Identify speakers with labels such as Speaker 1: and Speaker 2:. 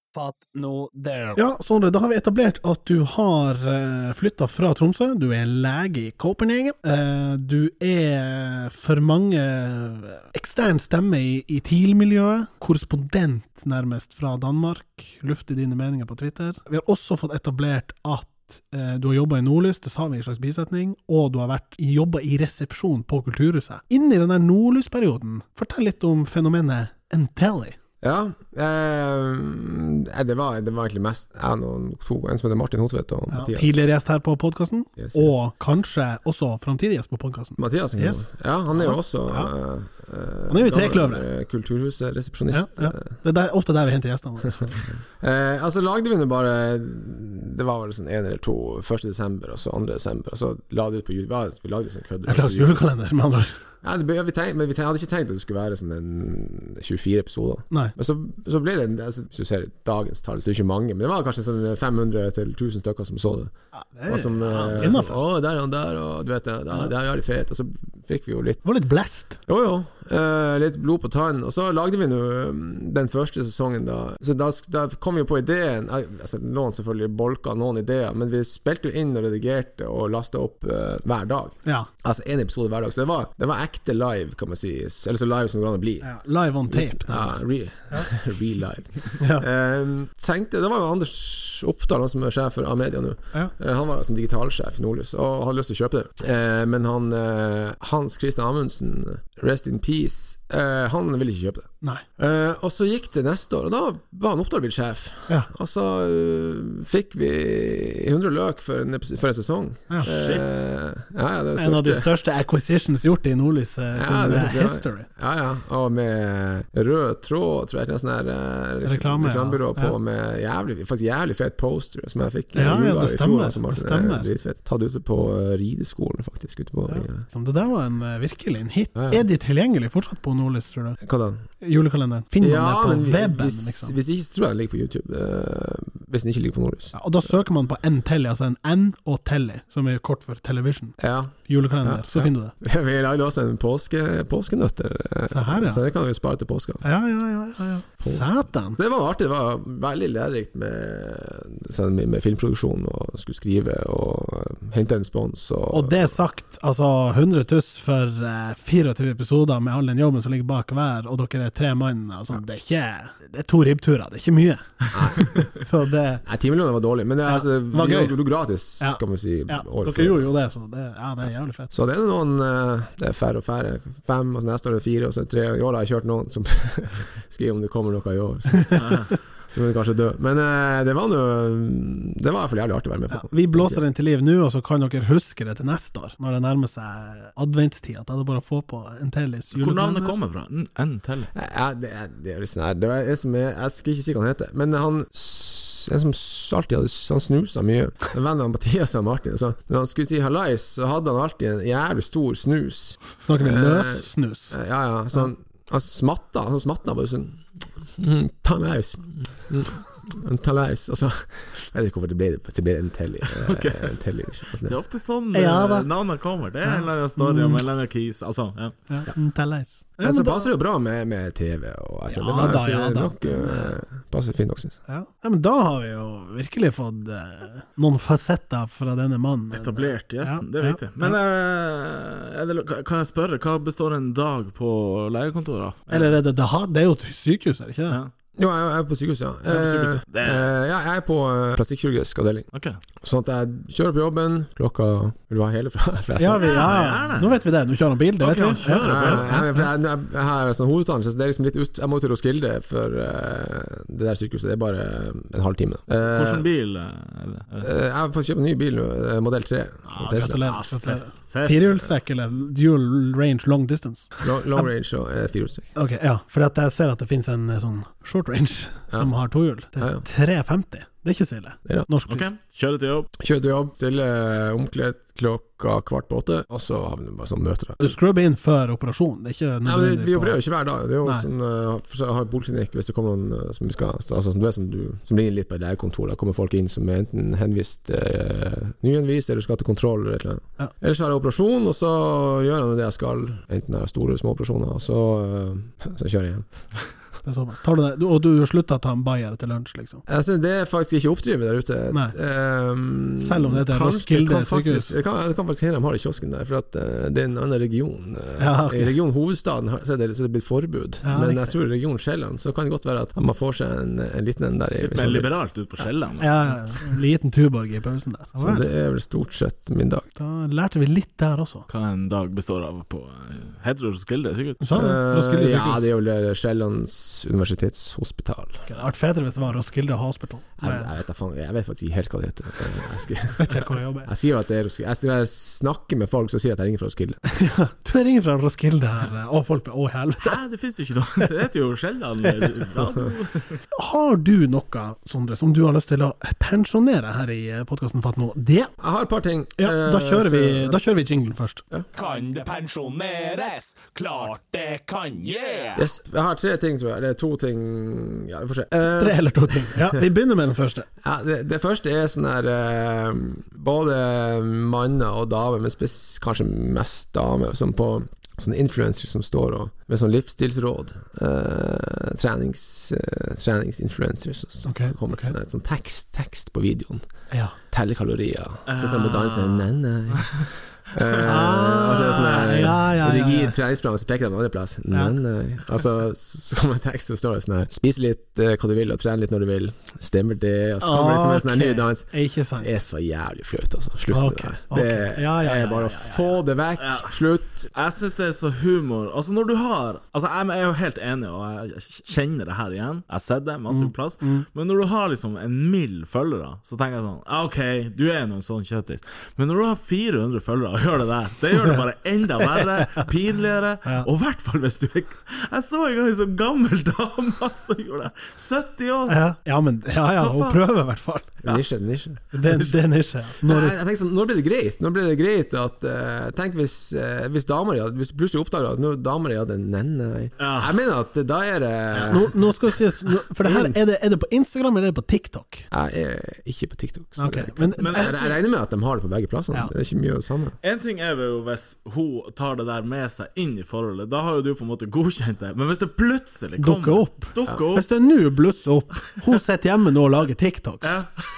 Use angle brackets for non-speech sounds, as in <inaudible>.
Speaker 1: Fatt nå det.
Speaker 2: Ja, Sondre, da har vi etablert at du har uh, flytta fra Tromsø. Du er lege i Copenhagen. Eh, du er for mange eh, ekstern stemme i, i TIL-miljøet. Korrespondent, nærmest, fra Danmark. Lufter dine meninger på Twitter. Vi har også fått etablert at eh, du har jobba i Nordlys, det sa vi i en slags bisetning, og du har jobba i resepsjon på Kulturhuset. Inni den der Nordlysperioden, fortell litt om fenomenet Entelli.
Speaker 3: Ja, eh, nei, det, var, det var egentlig mest jeg og noen to, en som heter Martin Hotvedt og
Speaker 2: Ja,
Speaker 3: Mathias.
Speaker 2: tidligere gjest her på podkasten,
Speaker 3: Yes, yes.
Speaker 2: og kanskje også framtidig gjest på podkasten.
Speaker 3: Mathias er
Speaker 2: Yes.
Speaker 3: gammel. Ja, han er jo også
Speaker 2: Ja.
Speaker 3: eh,
Speaker 2: Han
Speaker 3: eh,
Speaker 2: er jo i
Speaker 3: gammel,
Speaker 2: Trekløveret.
Speaker 3: eh, Kulturhuset-resepsjonist.
Speaker 2: Ja, ja. Det er der, ofte der vi henter gjestene
Speaker 3: <laughs>
Speaker 2: våre.
Speaker 3: Eh, altså lagde vi nå bare Det var vel sånn én eller to 1. desember og så 2. desember, og så la det ut på jul... hva, Vi lagde sånn kødd.
Speaker 2: Jeg lager julekalender, med andre ord.
Speaker 3: Ja, det, ble- vi tenkte, men vi tenkte, hadde ikke tenkt at det skulle være sånn en 24 episoder.
Speaker 2: Nei.
Speaker 3: Men så, så ble det en- altså, Hvis du ser dagens tall, så er det ikke mange, men det var kanskje sånn 500 til 1000 stykker som så det.
Speaker 2: det
Speaker 3: Og som, eh,
Speaker 2: innenfor.
Speaker 3: som, Å, der er han der, og du vet det, der, der er de fete. Og så fikk vi jo litt
Speaker 2: Det var litt blest.
Speaker 3: jo, jo. Eh, litt blod på tann. Og så lagde vi nå mm, den første sesongen, da. Så da, sk- da kom vi jo på ideen Eh, altså, Noen selvfølgelig bolka noen ideer, men vi spilte jo inn og redigerte og lasta opp eh, hver dag.
Speaker 2: Ja.
Speaker 3: Altså én episode hver dag. Så det var, det var ekte live, kan man si. S- Eller så live som det går an å bli.
Speaker 2: ja. Live on tape.
Speaker 3: Ja,
Speaker 2: nærmest.
Speaker 3: re, <laughs> real live.
Speaker 2: <laughs> Ja.
Speaker 3: Eh, tenkte, det var jo Anders Oppdal, han som er sjef for Amedia nå.
Speaker 2: Ja.
Speaker 3: Eh, han var som digitalsjef i Nordlys og hadde lyst til å kjøpe det. Eh, men han eh, Hans Christian Amundsen, rest in peace, eh, han ville ikke kjøpe det.
Speaker 2: Nei.
Speaker 3: Eh, og så gikk det neste år, og da var han Oppdal blitt sjef.
Speaker 2: Ja.
Speaker 3: Og så eh, fikk vi 100 løk for en, epis- for en sesong.
Speaker 2: Ja.
Speaker 4: Shit.
Speaker 3: Eh, ja, ja, det er det
Speaker 2: En av de
Speaker 3: største.
Speaker 2: største acquisitions gjort i Nordlys eh, sin
Speaker 3: Ja, det-
Speaker 2: eh,
Speaker 3: det var-
Speaker 2: history.
Speaker 3: Ja, ja. Og med rød tråd, tror jeg. En sånn her eh,
Speaker 2: Reklame, ja.
Speaker 3: reklamebyrå på
Speaker 2: Ja.
Speaker 3: med jævlig, faktisk jævlig fet poster som jeg fikk i
Speaker 2: Ja, ja,
Speaker 3: julegave
Speaker 2: det
Speaker 3: i
Speaker 2: stemmer,
Speaker 3: fjor. Som
Speaker 2: det
Speaker 3: Martin,
Speaker 2: stemmer.
Speaker 3: eh, Dritfett. Tatt ute på eh, rideskolen, faktisk. Ute på,
Speaker 2: Ja.
Speaker 3: i, eh,
Speaker 2: Som det der var en, eh, virkelig en hit.
Speaker 3: Ja, ja.
Speaker 2: Er de tilgjengelige fortsatt på Nordlys, tror du?
Speaker 3: Hva da?
Speaker 2: Julekalenderen. Finner man det på
Speaker 3: vi-
Speaker 2: weben,
Speaker 3: hvis,
Speaker 2: liksom?
Speaker 3: hvis ikke, så tror jeg den ligger på YouTube. eh, hvis den ikke ligger på Nordlys.
Speaker 2: Ja, og da søker man på N-Telly, altså en N og Telly, som er kort for television.
Speaker 3: Ja. <laughs>
Speaker 2: Julekalender.
Speaker 3: Ja,
Speaker 2: Så
Speaker 3: ja.
Speaker 2: finner du det.
Speaker 3: Vi lagde også en påske, påskenøtter, eh,
Speaker 2: Se her, ja.
Speaker 3: så det kan vi jo spare til påska.
Speaker 2: Ja, ja, ja. ja, ja. Satan!
Speaker 3: Det var artig. Det var veldig lærerikt med, sånn med, med filmproduksjon, og skulle skrive og eh, hente en spons. Og,
Speaker 2: Og det sagt, altså 100 tuss for eh, 24 episoder med all den jobben som ligger bak hver, og dere er tre mann, og sånn, det er ikke Det er to ribbturer, det er ikke mye. <laughs> så det
Speaker 3: Nei, 10 millioner var dårlig, men det,
Speaker 2: Ja,
Speaker 3: altså,
Speaker 2: det var
Speaker 3: vi
Speaker 2: gøy.
Speaker 3: gjorde det gratis,
Speaker 2: Ja.
Speaker 3: kan vi si.
Speaker 2: Ja,
Speaker 3: året
Speaker 2: dere
Speaker 3: før.
Speaker 2: gjorde jo det, så det, ja, det er er jævlig fett.
Speaker 3: Så det er noen eh, Det er færre og færre. Fem, og så neste år er det fire, og så er det tre. I år har jeg kjørt noen som <laughs> skriver om det kommer noe i år. Så
Speaker 2: <laughs>
Speaker 3: du kan kanskje dø. Men eh, det var nå Det var i hvert fall jævlig artig å være med
Speaker 2: Ja,
Speaker 3: på.
Speaker 2: vi blåser den til liv nå, og så kan dere huske det til neste år, når det nærmer seg adventstid. At det er bare å få på en Tellis
Speaker 4: Hvor navnet
Speaker 2: julekalender.
Speaker 4: kommer fra? N- En til.
Speaker 3: Ja, det, er- det er litt sånn her Det var en som er, Jeg skal ikke si hva han heter, men han s- en som s- alltid hadde s- Han snusa mye. En venn av Mathias og Martin. Så når han skulle si hallais, så hadde han alltid en jævlig stor snus.
Speaker 2: Snakker vi løssnus?
Speaker 3: Eh, Ja, ja. Så han, han smatta. Han smatta bare sånn mm, Tannlaus. Mm, tannlaus. Og så Jeg vet ikke hvorfor det ble det. Det ble en telly.
Speaker 2: <laughs>
Speaker 3: Eh, En Altså, telly.
Speaker 4: Det er ofte sånn
Speaker 2: Ja, da. Mm.
Speaker 4: eh, navnet kommer. Det er en eller annen story om en eller annen kis. Altså, ja.
Speaker 2: Ja, en Tellis. Ja, men
Speaker 3: Men så
Speaker 2: da,
Speaker 3: altså, passer det jo bra med, med TV og altså,
Speaker 2: Ja
Speaker 3: Det var
Speaker 2: da,
Speaker 3: altså
Speaker 2: ja da.
Speaker 3: nok eh, Passer fint nok, syns jeg.
Speaker 2: ja. ja, men da har vi jo virkelig fått eh, noen fasetter fra denne mannen.
Speaker 4: Etablert
Speaker 2: Ja,
Speaker 4: gjesten, det er
Speaker 2: ja,
Speaker 4: viktig. Men eh, er det, lo- kan jeg spørre, hva består en dag på legekontoret av?
Speaker 2: Eller er det det, ha- det er jo til sykehus, er det ikke det?
Speaker 4: ja.
Speaker 3: Jo, jeg jeg er på sykehus, ja.
Speaker 4: er på sykehuset.
Speaker 3: Eh,
Speaker 4: Det er-
Speaker 3: eh, ja, jeg er på eh, plastikkirurgisk avdeling.
Speaker 4: Ok.
Speaker 3: Sånn at jeg kjører på jobben klokka Vil du ha hele fra? forresten?
Speaker 2: Ja, vi, ja.
Speaker 4: gjerne.
Speaker 2: Nå vet vi det. Nå kjører han bil, det
Speaker 4: Ok,
Speaker 2: vet
Speaker 4: han
Speaker 2: vi.
Speaker 4: kjører.
Speaker 2: Ja.
Speaker 3: Ja, ja, ja, for jeg, jeg, jeg har sånn hovedutdannelse, så det er liksom litt ut Jeg må til Roskilde for eh, det der sykehuset. Det er bare en halvtime. da. Eh,
Speaker 4: Hvilken bil eh, er det? Er det?
Speaker 3: eh, jeg har fått kjøpt en ny bil nå, eh, modell 3.
Speaker 2: Ja,
Speaker 3: Tesla.
Speaker 2: gratulerer. gratulerer.
Speaker 4: Ah, seff, seff.
Speaker 2: Firehjulstrekk eller dual range long distance?
Speaker 3: Long, long range og eh, firehjulstrekk.
Speaker 2: Ok, ja, for at jeg ser at det finnes en eh, sånn short range som har to hjul. Det
Speaker 3: Ja,
Speaker 2: er
Speaker 3: ja.
Speaker 2: 350. Det er ikke så ille.
Speaker 3: Ja.
Speaker 2: Norsk
Speaker 4: Ok,
Speaker 2: pris.
Speaker 4: kjører til jobb.
Speaker 3: Kjører til jobb, stiller eh, omkledd klokka kvart på åtte, og så har vi bare sånn møter. da.
Speaker 2: Du skrubber inn før operasjon. Det er ikke
Speaker 3: Ja, men
Speaker 2: nødvendig
Speaker 3: vi
Speaker 2: på-
Speaker 3: opererer jo ikke hver dag. Det er jo
Speaker 2: Nei.
Speaker 3: sånn, eh, for så har vi poliklinikk hvis det kommer noen eh, som vi skal så- altså, som Du vet sånn, du som ligner litt på et legekontor. Da kommer folk inn som er enten henvist eh, nyinnvist eller skal til kontroll eller et eller annet.
Speaker 2: Ja.
Speaker 3: Ellers har jeg operasjon, og så gjør jeg nå det jeg skal. Enten er det store eller små operasjoner, og så, eh, så kjører jeg hjem.
Speaker 2: Det er såpass. Tar du det? Du, og du slutta å ta en bayer til lunsj, liksom.
Speaker 3: Jeg synes det er faktisk ikke oppdrivet der ute.
Speaker 2: Nei.
Speaker 3: Ehm,
Speaker 2: Selv om det heter
Speaker 3: kanskje-
Speaker 2: Roskilde
Speaker 3: kan
Speaker 2: sykehus.
Speaker 3: faktisk- Det kan, det kan faktisk hende de har det i kiosken der, for at eh, det er en annen region. Eh,
Speaker 2: Ja, ok.
Speaker 3: I region hovedstaden har- så er det, så er det blitt forbud,
Speaker 2: Ja,
Speaker 3: men
Speaker 2: riktig.
Speaker 3: jeg tror i region Sjælland så kan det godt være at man får seg en, en liten en der. i- Liksom,
Speaker 4: Litt
Speaker 3: hvis
Speaker 4: mer
Speaker 3: man vil.
Speaker 4: liberalt ut på Sjælland.
Speaker 2: Ja, en liten Tuborg i pausen der. Ja,
Speaker 3: Så
Speaker 2: vel.
Speaker 3: det er vel stort sett min dag.
Speaker 2: Da lærte vi litt der også.
Speaker 4: Hva en dag består av på eh, Heter det Roskilde,
Speaker 2: <laughs>
Speaker 4: sikkert?
Speaker 2: Du sa det?
Speaker 3: Eh,
Speaker 2: Roskilde
Speaker 3: ja, det
Speaker 2: sykehus.
Speaker 3: er jo det Sjællands universitetshospital.
Speaker 2: Ok, Det hadde vært fetere hvis det var Roskilde Hospital.
Speaker 3: Jeg,
Speaker 2: Nei,
Speaker 3: jeg, vet, da faen, jeg vet faktisk ikke helt hva det heter. Eh, Jeg skriver,
Speaker 2: <laughs> Jeg vet ikke hvor jeg jobber.
Speaker 3: jeg skriver at det er Roskilde. Jeg, skriver- jeg snakker med folk som sier at jeg ringer fra Roskilde.
Speaker 2: Du ringer fra Roskilde her, eh, og folk blir Å, helvete.
Speaker 4: Hæ, det fins jo ikke noe! <laughs> Det heter jo Sjælland eh, radio.
Speaker 2: Har du noe, Sondre, som du har lyst til å pensjonere her i podkasten Fatt nå? Det
Speaker 3: Jeg har et par ting.
Speaker 2: Ja, da
Speaker 3: eh,
Speaker 2: kjører vi,
Speaker 3: så- Eh.
Speaker 2: da kjører vi jinglen først.
Speaker 1: Kan det pensjoneres? Klart det kan, yeah!
Speaker 3: Yes, jeg har tre ting, tror jeg. Eller to ting Ja, vi får se. Eh,
Speaker 2: Tre eller to ting. Ja, Vi begynner med den første.
Speaker 3: ja, det, det første er sånn her eh, Både manner og damer, men spes, kanskje mest damer, som på sånne influensere som står og med sånn livsstilsråd. Eh, trenings, eh, treningsinfluencers som- som
Speaker 2: Ok,
Speaker 3: kommer
Speaker 2: ok.
Speaker 3: til sånn, her, sånn tekst, tekst på videoen.
Speaker 2: Ja.
Speaker 3: Telle kalorier. Så sånn på dansen Nei, nei. <laughs> Eh,
Speaker 2: Ah,
Speaker 3: altså sånn her
Speaker 2: ja, ja, ja, ja.
Speaker 3: rigid treningsprogram, så peker de en annen plass.
Speaker 2: Ja.
Speaker 3: Nei, nei. Altså, så kommer en tekst som står det sånn her Spis litt eh, hva du vil, og tren litt når du vil. Stemmer det? Og så kommer det liksom en sånn her ny
Speaker 2: Ok,
Speaker 3: dans.
Speaker 2: Ikke sant.
Speaker 3: Det er så jævlig flaut, altså. Slutt
Speaker 2: Ok,
Speaker 3: med det her.
Speaker 2: ok.
Speaker 3: Det
Speaker 2: Ja, ja, ja,
Speaker 3: er bare
Speaker 2: ja,
Speaker 3: å få det vekk.
Speaker 4: Ja.
Speaker 3: Slutt.
Speaker 4: Jeg syns det er så humor. Altså, når du har Altså, jeg jeg er jo helt enig, og jeg kjenner det her igjen. Jeg har sett det
Speaker 2: Mm,
Speaker 4: masse plass. Men når du har liksom en mild følgere, så tenker jeg sånn «Ah, OK, du er nå en sånn kjøttis. Men når du har 400 følgere og gjør det der, det gjør det
Speaker 2: <laughs>
Speaker 4: bare enda verre, pinligere. Og i hvert fall hvis du er Jeg så en gang en sånn gammel <laughs> dame som gjorde det. 70 år.
Speaker 2: Ja, ja, men ja, ja, hun
Speaker 4: faen?
Speaker 2: prøver i hvert fall.
Speaker 3: Nisje, nisje.
Speaker 2: Det er- det er nisje. ja. Når
Speaker 3: Nei, jeg tenker sånn, Når blir det greit? Når blir det greit at eh, Tenk hvis, uh, hvis damer hadde Hvis du plutselig oppdager at nå damer hadde en nenne
Speaker 4: Ja.
Speaker 3: Jeg mener at da er det
Speaker 2: nå, nå skal det sies nå- For det her, er det, er det på Instagram eller er det på TikTok?
Speaker 3: Jeg er ikke på TikTok, så
Speaker 2: Ok,
Speaker 3: det kan-
Speaker 2: men,
Speaker 4: Men-
Speaker 3: jeg, jeg regner med at de har det på begge plassene.
Speaker 2: Ja.
Speaker 3: Det er ikke mye av det samme.
Speaker 4: En ting er jo hvis hun tar det der med seg inn i forholdet, da har jo du på en måte godkjent det. Men hvis det plutselig kommer
Speaker 2: Dukker opp.
Speaker 4: Dukker opp
Speaker 2: hvis det nå blusser opp Hun sitter hjemme nå og lager TikToks. <laughs>